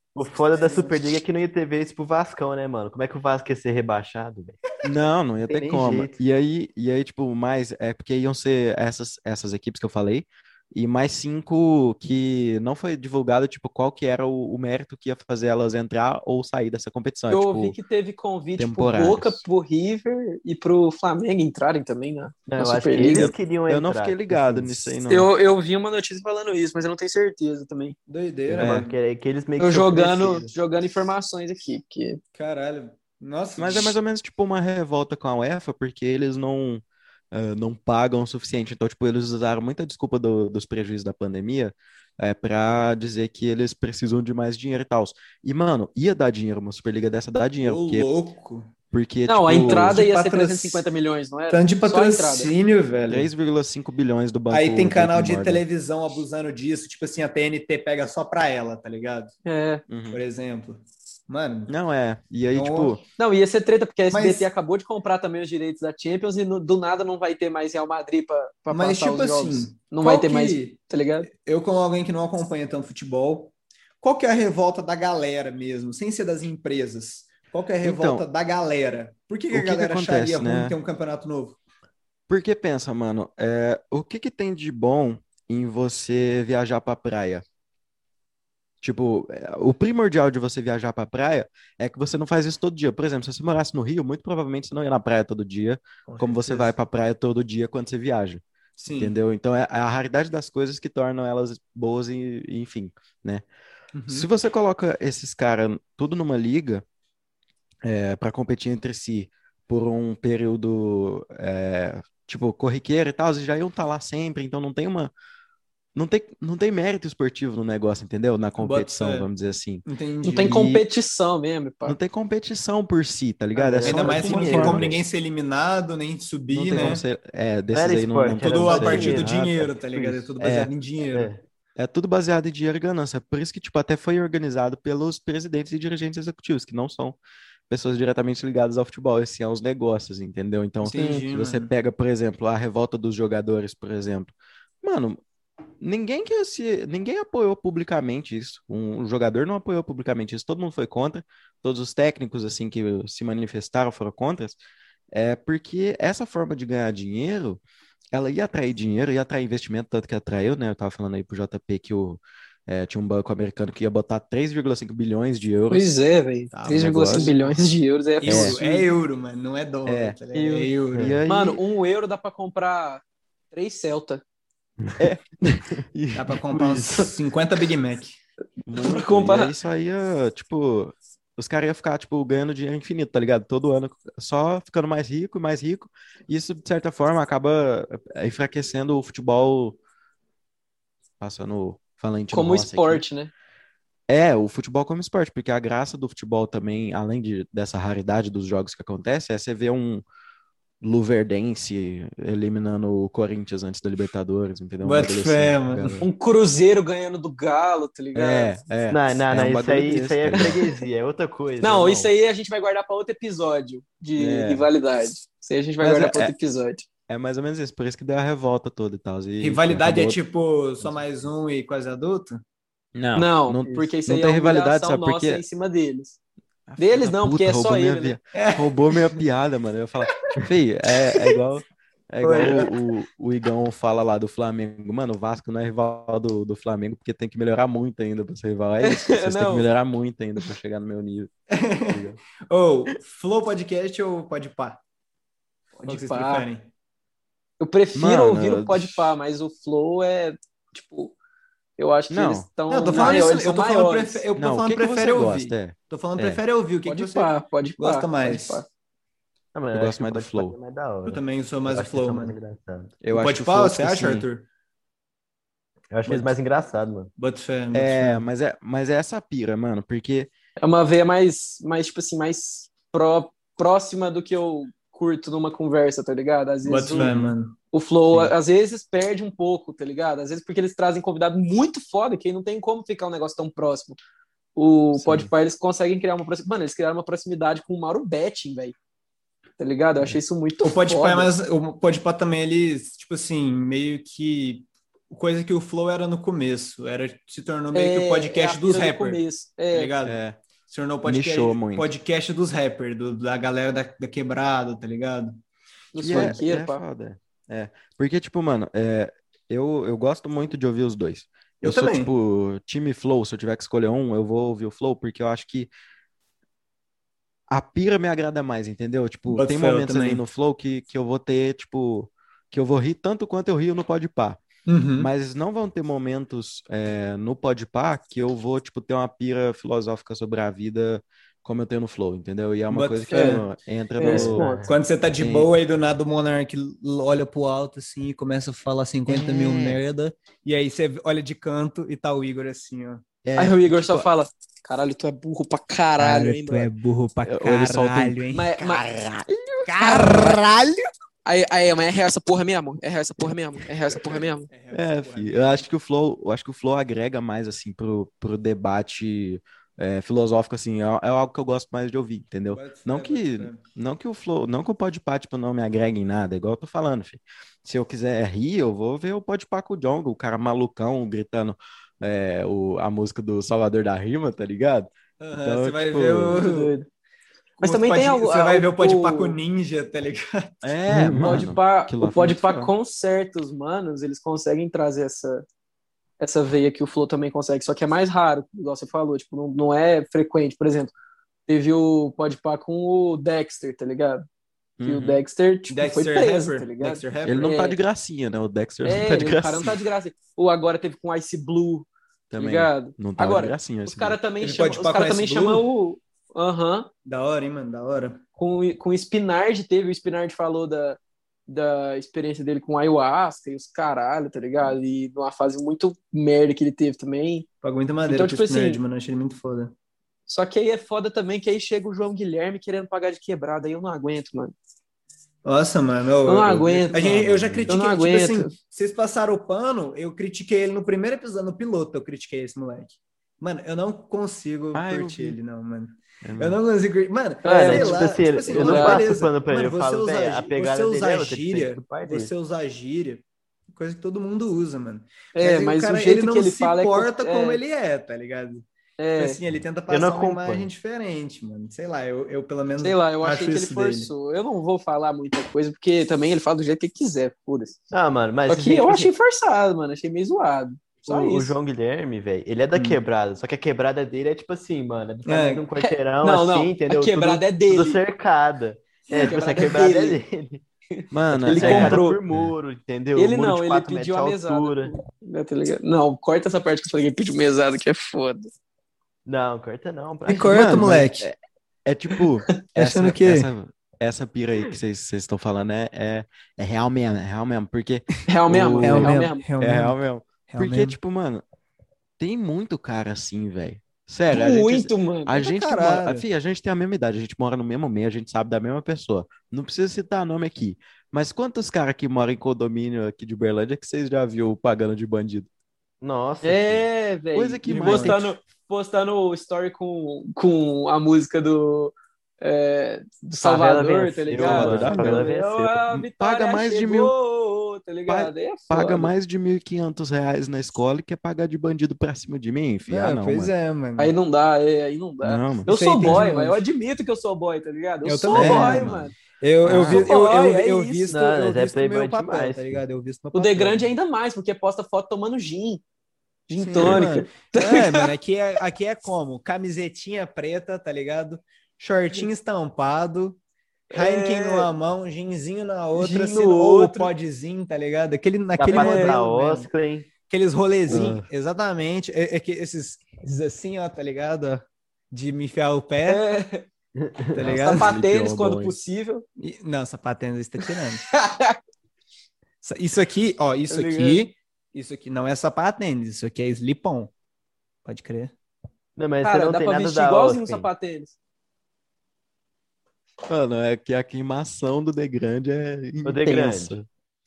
O foda da Superliga é que não ia ter vez pro Vascão, né, mano? Como é que o Vasco ia ser rebaixado, velho? Não, não ia Tem ter nem como. jeito. E aí, e aí, tipo, mais é porque iam ser essas, essas equipes que eu falei, e mais cinco que não foi divulgado, tipo, qual que era o, o mérito que ia fazer elas entrar ou sair dessa competição. É, Eu tipo, ouvi que teve convite temporários. pro Boca, pro River e pro Flamengo entrarem também, né? Na Não, eu acho que Superliga. eles queriam eu não entrar, fiquei ligado assim. nisso aí, não. Eu, eu vi uma notícia falando isso, mas eu não tenho certeza também. Doideira, É. mano. né, Que era- que eles meio que Eu se jogando, ofereceram. jogando informações aqui, porque Caralho. Nossa. Mas é mais ou menos tipo uma revolta com a UEFA, porque eles não, eh, não pagam o suficiente. Então, tipo, eles usaram muita desculpa do- dos prejuízos da pandemia, é, para dizer que eles precisam de mais dinheiro e tal. E, mano, ia dar dinheiro, uma Superliga dessa dá dinheiro, Ô, porque, louco. porque Não, a tipo, entrada de ia ser patrocínio- 350 milhões, não era? Tanto de É, Só a entrada. patrocínio, é velho. 3,5 bilhões do banco. Aí tem canal de JP Morgan. televisão abusando disso, tipo assim, a TNT pega só pra ela, tá ligado? É. Uhum. Por exemplo. Mano, Não é. E aí, Então- tipo, Não, ia ser treta, porque a Mas- SBT acabou de comprar também os direitos da Champions e no- do nada não vai ter mais Real Madrid pra, pra mas passar tipo os jogos. assim, não qual vai ter que- mais, tá ligado? Eu, como alguém que não acompanha tanto futebol, qual que é a revolta da galera mesmo, sem ser das empresas? Qual que é a Então, revolta da galera? Por que, que o a que que galera acontece, acharia né? ruim ter um campeonato novo? porque pensa, mano, é, o que que tem de bom em você viajar pra praia? Tipo, é, o primordial de você viajar pra praia é que você não faz isso todo dia. Por exemplo, se você morasse no Rio, muito provavelmente você não ia na praia todo dia, como você vai pra praia todo dia quando você viaja, Sim. entendeu? Então é a raridade das coisas que tornam elas boas e, e enfim. Uhum. Se você coloca esses caras tudo numa liga para competir entre si por um período é, tipo corriqueiro e tal, eles já iam estar lá sempre, então não tem uma não tem, não tem mérito esportivo no negócio, entendeu? Na competição, fé. vamos dizer assim. Entendi. Não tem E- competição mesmo, pá. Não tem competição por si, tá ligado? É só Ainda mais uma que não tem forma. como ninguém ser eliminado, nem Não subir, tem né? como ser- é, desses era aí não, não esporte, tem era Ah, Tudo como a ser partir do eliminado. dinheiro, tá ligado? É tudo baseado em dinheiro. É. É tudo baseado em dinheiro e ganância. Por isso que, tipo, até foi organizado pelos presidentes e dirigentes executivos, que não são pessoas diretamente ligadas ao futebol, assim, aos negócios, entendeu? Então, Entendi, se você mano. pega, por exemplo, a revolta dos jogadores, por exemplo, mano, ninguém que se, ninguém apoiou publicamente isso. Um, jogador não apoiou publicamente isso. Todo mundo foi contra. Todos os técnicos, assim, que se manifestaram foram contra. É porque essa forma de ganhar dinheiro, ela ia atrair dinheiro, ia atrair investimento, tanto que atraiu, né? Eu tava falando aí pro JP que o, é, tinha um banco americano que ia botar 3,5 bilhões de euros. Pois é, velho. Tá, 3,5 negócio. bilhões de euros é Euro, absurdo. é euro, mano, não é dólar, É. tá ligado? É euro. E aí, Mano, um euro dá pra comprar três Celta. e- Dá pra comprar uns 50 Big Mac. Muito, Compara- E aí só ia, tipo, os caras iam ficar, tipo, ganhando dinheiro infinito, tá ligado? Todo ano só ficando mais rico e mais rico. E isso, de certa forma, acaba é, enfraquecendo o futebol. Passando, falando Como nosso aqui. esporte, né? É, o futebol como esporte, porque a graça do futebol também, além de, dessa raridade dos jogos que acontece, é você ver um Luverdense eliminando o Corinthians antes da Libertadores, entendeu? Um Bota bagulho assim, fé, tá mano. ligado? Um Cruzeiro ganhando do Galo, tá ligado? É, é. Não, não, não, um isso, bagulho aí, isso desse, aí é tá ligado? freguesia, é outra coisa. Não, irmão. isso aí a gente vai guardar pra outro episódio de É. rivalidade. Isso aí a gente vai Mas guardar é- pra outro episódio. É mais ou menos isso, por isso que deu a revolta toda e tal. E, Rivalidade é acabou- tipo só mais um e quase adulto? Não, Não, não- porque isso não aí tem é uma rivalidade, humilhação sabe por nossa quê? em cima deles. Ah, filho Deles da não, porque é puta, só roubou minha ele, né? pi- Roubou minha piada, mano. Eu ia falar, feio, é, é igual, é igual o, o- o Igão fala lá do Flamengo. Mano, o Vasco não é rival do, do Flamengo porque tem que melhorar muito ainda pra ser rival. É isso, vocês têm que Não. melhorar muito ainda Tá pra chegar no meu nível. Ou Flow Podcast ou Pode Pá? Qual que Pode vocês pá. preferem? Eu prefiro Mano, ouvir eu- o Podpah, mas o Flow é, tipo, eu acho que Não. eles estão Não, eu tô falando isso, maiores, eu são tô falando, maiores. prefe- eu tô Não, o falando que que prefere você ouvir. gosta? é? Tô falando É. prefere ouvir. O que, que Pode você... pá, pode pá. gosta pode mais? pá. Ah, mano, Eu acho gosto que mais do pode fazer flow. mais da hora. Eu também sou mais Eu o acho que eles flow, são mais mano. engraçados. é Eu acho Pode que o pá, Flow, você tipo acha, assim, Arthur? Eu acho eles mais engraçados, mano. Bota fé, bota fé. É, mas é, mas é essa pira, mano, porque É uma veia mais, mais tipo assim, mais pró- próxima do que eu curto numa conversa, tá ligado? Às vezes Bota o, fé, mano. o flow, Sim. às vezes, perde um pouco, tá ligado? Às vezes porque eles trazem um convidado muito foda, que aí não tem como ficar um negócio tão próximo. O Sim. Podpah, eles conseguem criar uma proximidade. Mano, eles criaram uma proximidade com o Mauro Betting, velho. Tá ligado? Eu achei isso muito O pode foda. pá, mas o pode pá também, eles, tipo assim, meio que. Coisa que o Flow era no começo. Era, se tornou meio que É, o podcast é a dos pira do rappers. começo. Tá É, ligado? é, Se tornou o podcast, Nichou muito. podcast dos rappers, do- da galera da, da quebrada, tá ligado? dos E é- funkeiros, e é pá. foda. É, porque, tipo, mano, é, eu, eu gosto muito de ouvir os dois. Eu Eu, sou, também. tipo, time Flow, se eu tiver que escolher um, eu vou ouvir o Flow, porque eu acho que a pira me agrada mais, entendeu? Tipo, Bota tem fé, eu momentos ali também. no Flow que, que eu vou ter, tipo, que eu vou rir tanto quanto eu rio no Podpah. Uhum. Mas não vão ter momentos é, no Podpah que eu vou, tipo, ter uma pira filosófica sobre a vida como eu tenho no Flow, entendeu? E é uma Bota coisa que fé. mano, entra É esse no, ponto. Quando você tá de Sim. boa aí do nada o Monark olha pro alto assim e começa a falar 50 mil É. merda. E aí você olha de canto e tá o Igor assim, ó. É, Aí o Igor só tipo, fala: caralho, tu é burro pra caralho, hein, tu brother?" é burro pra Ou ele solta um- caralho, hein? Mas, mas, Caralho! aí, aí, mas é real essa porra mesmo? É real essa porra mesmo? É real essa porra mesmo? É, fi, eu acho que o Flow, eu acho que o Flow agrega mais assim pro, pro debate é, filosófico assim, é, é algo que eu gosto mais de ouvir, entendeu? Não que- né? Não que o Flow, não que o Podpah tipo não me agregue em nada, igual eu tô falando, fi. Se eu quiser rir, eu vou ver o Podpah com o Djongo, o cara malucão gritando é, o, a música do Salvador da Rima, tá ligado? Aham, Então, você vai tipo, ver Muito o. doido. Mas também pode- tem algo- Você vai ver o o- Podpah com o Ninja, tá ligado? É, O mano. Podpah- aquilo lá O foi muito Podpah foda. com certos manos, eles conseguem trazer essa, essa veia que o Flow também consegue, só que é mais raro, igual você falou, tipo, não, não é frequente. Por exemplo, teve o Podpah com o Dexter, tá ligado? E o Uhum. Dexter, tipo, foi preso, tá ligado? Dexter Rapper. Ele não tá É. de gracinha, né? O Dexter não É, tá de o gracinha cara não tá de graça. Ou agora teve com Ice Blue, tá também. ligado? Não tava Agora, de gracinha. Os esse caras também Ele chamam pode os pá cara com também Ice chama o. Aham. Da hora, hein, mano? Da hora. com, com o Spinard teve, o Spinard falou da, da experiência dele com ayahuasca e os caralho, tá ligado? E numa fase muito merda que ele teve também. Pagou muita madeira Então, pro tipo assim- Spinard, mano. Achei ele muito foda. Só que aí é foda também que aí chega o João Guilherme querendo pagar de quebrada, aí eu não aguento, mano. Nossa, mano. Eu, Eu não aguento, a gente- eu já critiquei. Eu não Tipo aguento. assim, vocês passaram o pano, eu critiquei ele no primeiro episódio, no piloto, eu critiquei esse moleque. Mano, eu não consigo Ah, eu curtir vi. ele, não, mano. É, mano. Eu não consigo curtir. Mano, Cara, sei tipo lá, assim, tipo assim, eu não mano, passo beleza. pano pra ele, Mano, eu você falo, usa "Véi, a gí- pegada você dele usa é outra diferente gíria, do pai dele." Você usar gíria, coisa que todo mundo usa, mano. É, aí mas o, cara, jeito ele não que ele se fala porta é, co- como é, ele é, tá ligado? é, Tipo assim, ele tenta Eu não passar uma acompanho. imagem diferente, mano. Sei lá, eu, eu pelo menos. Sei lá, eu acho achei que ele isso dele. forçou. Eu não vou falar muita coisa, porque também ele fala do jeito que ele quiser, foda-se. Ah, mano, mas Só assim, que eu tipo achei forçado, mano. Achei meio zoado. Só O, o isso. João Guilherme, velho, ele é da Hum. quebrada, só que a quebrada dele é tipo assim, mano, é do tamanho de um quarteirão, Não, assim, não. entendeu? A quebrada é tudo, dele. tudo cercada. É, A tipo assim, a quebrada é quebrada é dele. Mano, Ele é, cercada comprou. por muro, entendeu? Ele muro não, de ele quatro pediu metros a de mesada. altura. Não, tá ligado? Não, corta essa parte que eu falei que ele pediu mesada, que é foda. Não, corta não. pra- Me corta, Mano, mas moleque. é- É tipo, essa, achando que- essa, essa pira aí que vocês vocês estão falando é, é, é real mesmo, é real mesmo, porque Real mesmo, O- real, Real mesmo. é real mesmo. Porque, Realmente. tipo, mano, tem muito cara assim, velho. Sério, a gente- Muito, mano. a gente, que caralho. mora, Fih, a gente tem a mesma idade, a gente mora no mesmo meio, a gente sabe da mesma pessoa. Não precisa citar nome aqui. Mas quantos caras que moram em condomínio aqui de Uberlândia que vocês já viu pagando de bandido? Nossa. filho. É, velho. Coisa que E mais tem. postando, postando o story com, com a música do, é, do Favela Salvador, venceu, tá ligado? mano, Favela Favela venceu. a vitória Paga mais de chegou, Tá ligado? Aí é Paga foda. mais de 1.500 reais na escola e quer pagar de bandido pra cima de mim, enfim. Ah, É, não, pois mano. é, mano. Aí não dá, é, aí não dá. Não, mano. Eu Isso aí sou tem boy, demais. mas eu admito que eu sou boy, tá ligado? Eu, Eu sou também, boy, mano. mano. Eu, eu, Ah. vi, eu, eu, É eu isso. visto, Não, eu mas é visto meu playboy papel, demais, tá filho. ligado? Eu visto meu O papel. The Grande é ainda mais, porque posta foto tomando gin. Gin Sim, tônica. É, mano, aqui é, aqui é como? Camisetinha preta, tá ligado? Shortinho estampado, Heineken numa mão, ginzinho na outra, Gin sino- no ou o outro. podzinho, tá ligado? Aquele, naquele Capaz da modelo mesmo. Oscar, hein? Aqueles rolezinhos, exatamente. É, é que esses, esses assim, ó, tá ligado? Ó, De me enfiar o pé, É, tá ligado? Felipe é sapatênis um bom, quando hein? possível. E- não, sapatênis está tirando. Isso- Isso aqui, ó, isso Tá ligado? aqui, isso aqui não é sapatênis, isso aqui é slipon. Pode crer. Não, mas É, você Cara, não dá tem pra nada vestir da igualzinho um Oscar. sapatênis. Mano, é que a queimação do The Grande é O The intensa. Grande.